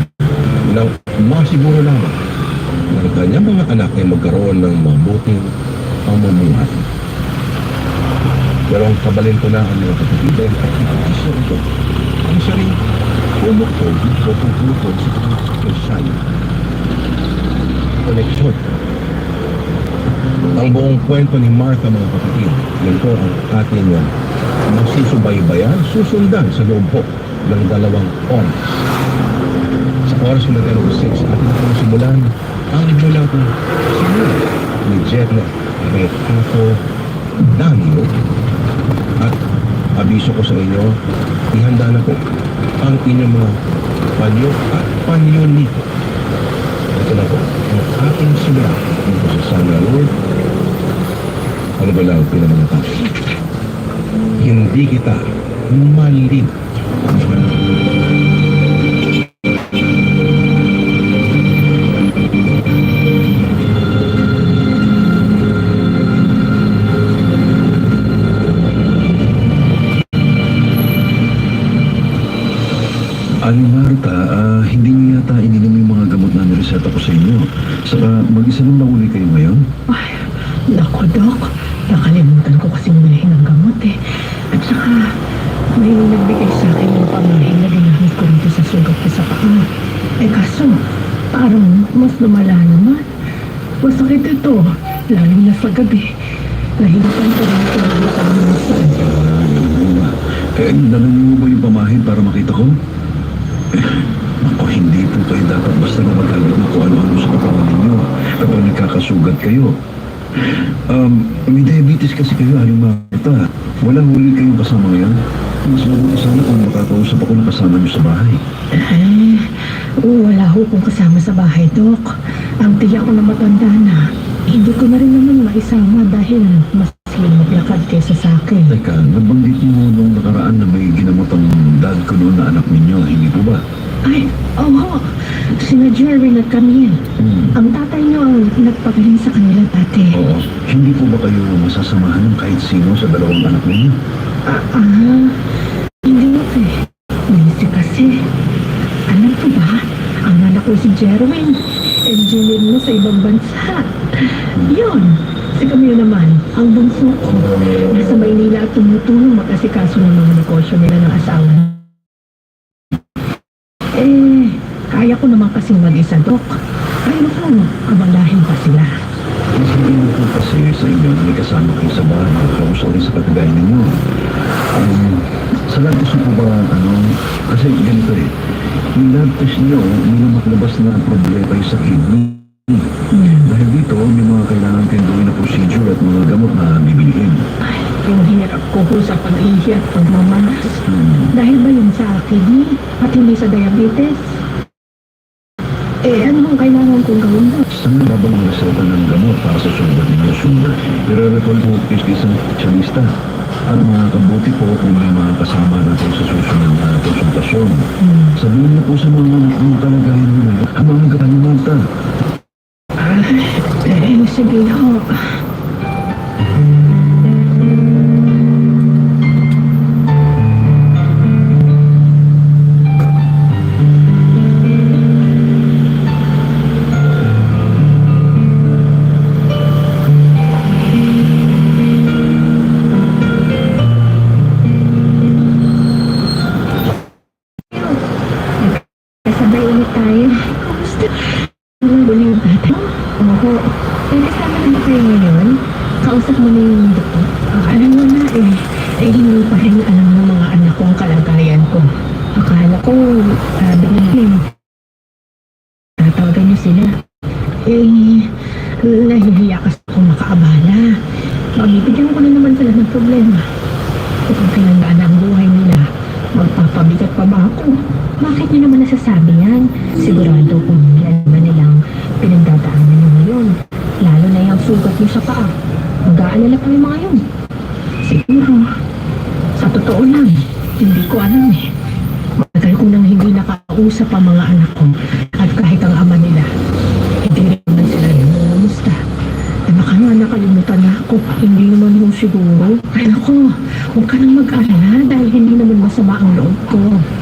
ay magkaroon ng mabuting pamumuhay. Pero ang kabalintunaan ng kapatid ay pakikisya ito. Ang siya rin pumukod o pupukod sa kanyang Connection. Ang buong kwento ni Martha mga kapatid, ganito ang ating uh, masusubaybayan, susundan sa loob po ng dalawang oras. Sa oras na dalawang 6, ating na simulan ang po simula ni Jetnet Recato Danio at abiso ko sa inyo, ihanda na po ang inyong mga panyo at panyonito. Ito na po, ang ating simula dito sa Sana Lord. Ano ba lang pinamanatas? Hindi kita malin. Aling Marta, ah, hindi niyo yata ininom yung mga gamot na nireseta ko sa inyo. Saka mag-isa lang nauli kayo ngayon? Ay, naku, Dok. Nakalimutan ko kasi bilhin ng gamot eh. At saka, may nagbigay sa akin ng pamahin na ginamit ko rito sa sugat ko sa paa. Eh kaso, parang mas lumala naman. Masakit ito, lalo na sa gabi. Nahirapan ko rin ito ng sa minsan. Ah, oo nga. Eh, dala niyo ba yung pamahin para makita ko? Ako, hindi po kayo dapat basta gumagamit ng kung ano-ano sa katawan ninyo kapag nagkakasugat kayo. Um, may diabetes kasi kayo, Aling Marta. Walang huli kayong kasama ngayon. Mas mabuti sana kung makakausap ako na kasama niyo sa bahay. Eh, wala ho kong kasama sa bahay, Dok. Ang tiyak ko na matanda na. Hindi ko na rin naman maisama dahil mas maglakad kaysa sa akin. Teka, nabanggit niyo nung nakaraan na may ginamot ang dad ko noon na anak ninyo, hindi po ba? Ay, oo. Sina Jerwin at Camille. Hmm. Ang tatay niyo ang nagpagaling sa kanila dati. Oo. Hindi po ba kayo masasamahan ng kahit sino sa dalawang anak ninyo? Ah, ah, hindi eh. Busy kasi. Alam ko ba, ang anak ko si Jerwin, engineer mo sa ibang bansa. Yun. Si Camille naman, ang bunso ko. Nasa Maynila at tumutulong mag-asikaso ng mga negosyo nila ng asawa. Eh, kaya ko naman kasing mag-isa, Dok. Kaya ko, kabalahin pa sila. Hindi po kasi sa inyo may kasama kayo sa bahay, kausap rin sa katagay ninyo. Um, sa test niyo po ba, ano, kasi ganito eh, yung lab test niyo, may lumaklabas na problema kayo sa kidney. Hmm. At mga gamot na bibilihin. Ay, yung hirap ko ho sa pag-ihi at pagmamanas. Hmm. Dahil ba yun sa kidney at hindi sa diabetes? Eh, ano ang kailangan kong gawin doon? Saan na babang reseta ng gamot para sa sugar ninyo, sugar? Pero-recall po is isang specialista. At mga kabuti po kung may mga kasama natin sa susunod na konsultasyon. Hmm. Sabihin niyo po sa mga anak mo talaga yun yun. Habang nagkakalimata. Ah, eh, sige ho. Yung tatay mo? Oo. Eh, kasama na ba kayo ngayon? Kausap mo na yung doktor? Ah, alam mo na eh. Eh, hindi pa rin alam ng mga anak ko ang kalagayan ko. Akala ko, sabi niya, tatawagan niyo sila. Eh, nahihiya kasi ako makaabala. Mabibigyan ko na naman sila ng problema. Kung kailangan ang buhay nila, magpapabigat pa ba ako? Bakit niyo naman nasasabi yan? Sigurado kung yan sugat niyo sa paa. Mag-aalala pa yung mga yun. Siguro, sa totoo lang, hindi ko alam eh. Matagal ko nang hindi nakausap ang mga anak ko at kahit ang ama nila. Hindi rin naman sila nangyamusta. Eh baka nga nakalimutan na ako. Hindi naman yung siguro. Ay ako, huwag ka nang mag-alala dahil hindi naman masama ang loob ko.